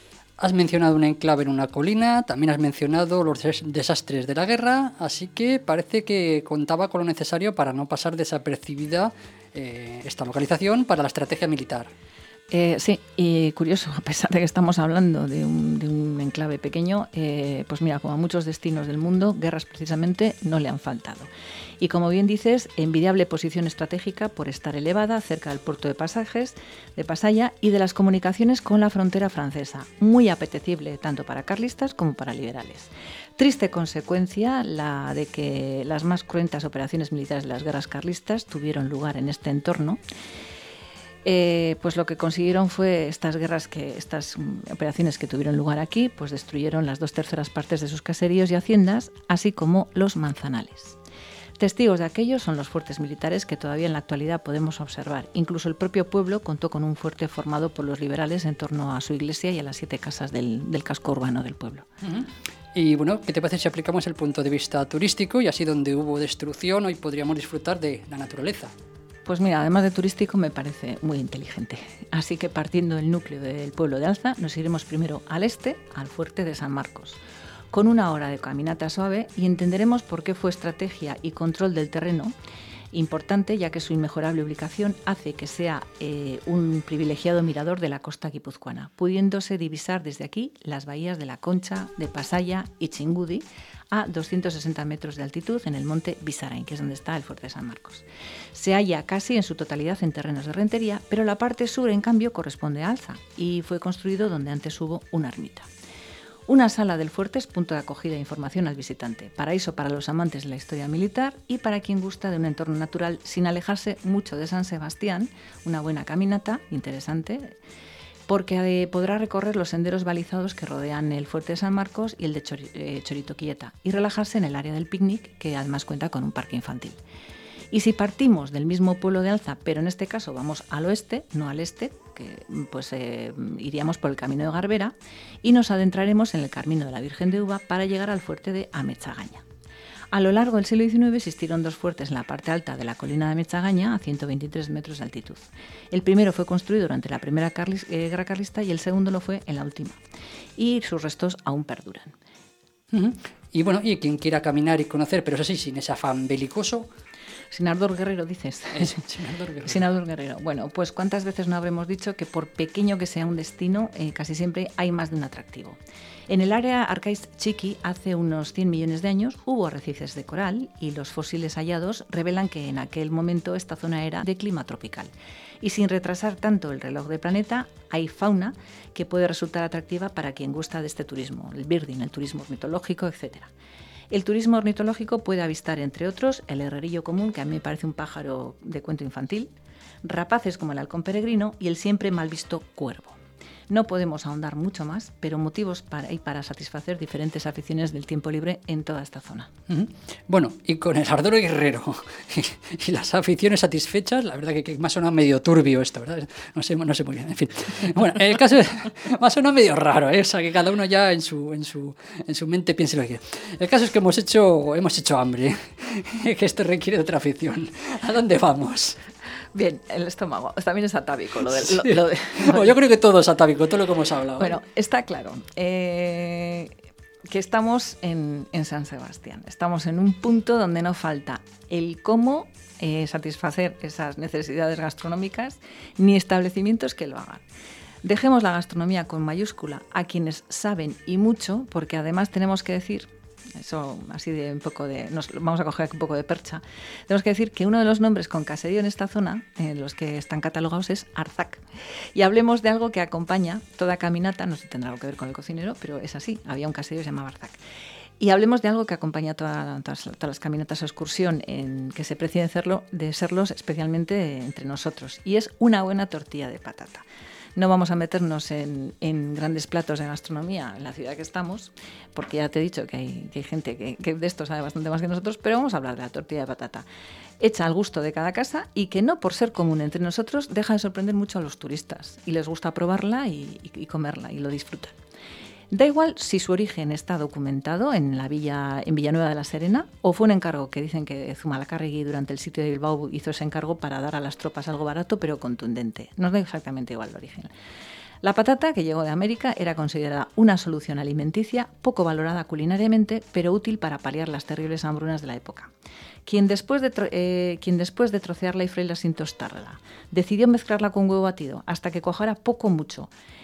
Has mencionado un enclave en una colina, también has mencionado los desastres de la guerra, así que parece que contaba con lo necesario para no pasar desapercibida eh, esta localización para la estrategia militar. Eh, sí, y curioso, a pesar de que estamos hablando de un, enclave pequeño, eh, pues mira, como a muchos destinos del mundo, guerras precisamente no le han faltado. Y como bien dices, envidiable posición estratégica por estar elevada cerca del puerto de pasajes de Pasaya y de las comunicaciones con la frontera francesa, muy apetecible tanto para carlistas como para liberales. Triste consecuencia la de que las más cruentas operaciones militares de las guerras carlistas tuvieron lugar en este entorno eh, pues lo que consiguieron fue estas guerras, que estas operaciones que tuvieron lugar aquí, pues destruyeron las dos terceras partes de sus caseríos y haciendas, así como los manzanales. Testigos de aquello son los fuertes militares que todavía en la actualidad podemos observar. Incluso el propio pueblo contó con un fuerte formado por los liberales en torno a su iglesia y a las siete casas del, casco urbano del pueblo. Y bueno, ¿qué te parece si aplicamos el punto de vista turístico y así donde hubo destrucción hoy podríamos disfrutar de la naturaleza? Pues mira, además de turístico me parece muy inteligente. Así que partiendo del núcleo del pueblo de Alza, nos iremos primero al este, al fuerte de San Marcos, con una hora de caminata suave y entenderemos por qué fue estrategia y control del terreno Importante ya que su inmejorable ubicación hace que sea eh, un privilegiado mirador de la costa guipuzcoana, pudiéndose divisar desde aquí las bahías de La Concha, de Pasaya y Chingudi, a 260 metros de altitud en el monte Bisarain, que es donde está el fuerte de San Marcos. Se halla casi en su totalidad en terrenos de rentería, pero la parte sur, en cambio, corresponde a Alza y fue construido donde antes hubo una ermita. Una sala del fuerte es punto de acogida e información al visitante, paraíso para los amantes de la historia militar y para quien gusta de un entorno natural sin alejarse mucho de San Sebastián, una buena caminata, interesante, porque eh, podrá recorrer los senderos balizados que rodean el fuerte de San Marcos y el de eh, Chorito Quieta y relajarse en el área del picnic, que además cuenta con un parque infantil. Y si partimos del mismo pueblo de Alza, pero en este caso vamos al oeste, no al este, que pues eh, iríamos por el camino de Garbera y nos adentraremos en el camino de la Virgen de Uva para llegar al fuerte de Amechagaña. A lo largo del siglo XIX existieron dos fuertes en la parte alta de la colina de Amechagaña, a 123 metros de altitud. El primero fue construido durante la Primera eh, Guerra Carlista y el segundo lo fue en la última. Y sus restos aún perduran. Y bueno, y quien quiera caminar y conocer, pero eso sí, sin ese afán belicoso, sin ardor guerrero, dices. sin ardor guerrero. Bueno, pues cuántas veces no habremos dicho que por pequeño que sea un destino, eh, casi siempre hay más de un atractivo. En el área Arcais Chiqui, hace unos 100 millones de años, hubo arrecifes de coral y los fósiles hallados revelan que en aquel momento esta zona era de clima tropical. Y sin retrasar tanto el reloj del planeta, hay fauna que puede resultar atractiva para quien gusta de este turismo, el birding, el turismo mitológico, etcétera. El turismo ornitológico puede avistar, entre otros, el herrerillo común, que a mí me parece un pájaro de cuento infantil, rapaces como el halcón peregrino y el siempre mal visto cuervo. No podemos ahondar mucho más, pero motivos para, y para satisfacer diferentes aficiones del tiempo libre en toda esta zona. Bueno, y con el ardor guerrero y, las aficiones satisfechas, la verdad que, que me ha medio turbio esto, ¿verdad? No sé, no sé muy bien, en fin. Bueno, el caso me ha medio raro, ¿eh? o sea, que cada uno ya en su, en su, en su mente piense lo que quiere. El caso es que hemos hecho, hemos hecho hambre, que esto requiere otra afición. ¿A dónde vamos? Bien, el estómago. También es atávico lo, yo creo que todo es atávico, todo lo que hemos hablado. Bueno, está claro. Eh, que estamos en, San Sebastián. Estamos en un punto donde no falta el cómo eh, satisfacer esas necesidades gastronómicas ni establecimientos que lo hagan. Dejemos la gastronomía con mayúscula a quienes saben y mucho, porque además tenemos que decir eso así de un poco de, nos vamos a coger un poco de percha, tenemos que decir que uno de los nombres con caserío en esta zona, en los que están catalogados, es Arzac. Y hablemos de algo que acompaña toda caminata, no sé si tendrá algo que ver con el cocinero, pero es así, había un caserío que se llamaba Arzac. Y hablemos de algo que acompaña todas, todas, las caminatas o excursión, en que se precie de, serlo, de serlos especialmente entre nosotros, y es una buena tortilla de patata. No vamos a meternos en, grandes platos de gastronomía en la ciudad que estamos, porque ya te he dicho que hay, gente que, de esto sabe bastante más que nosotros, pero vamos a hablar de la tortilla de patata hecha al gusto de cada casa y que no por ser común entre nosotros deja de sorprender mucho a los turistas y les gusta probarla y comerla y lo disfrutan. Da igual si su origen está documentado en la villa en Villanueva de la Serena o fue un encargo que dicen que Zumalacárregui durante el sitio de Bilbao hizo ese encargo para dar a las tropas algo barato pero contundente. No da exactamente igual el origen. La patata, que llegó de América, era considerada una solución alimenticia poco valorada culinariamente, pero útil para paliar las terribles hambrunas de la época. Quien después de, eh, trocearla y freírla sin tostarla, decidió mezclarla con huevo batido hasta que cojara poco mucho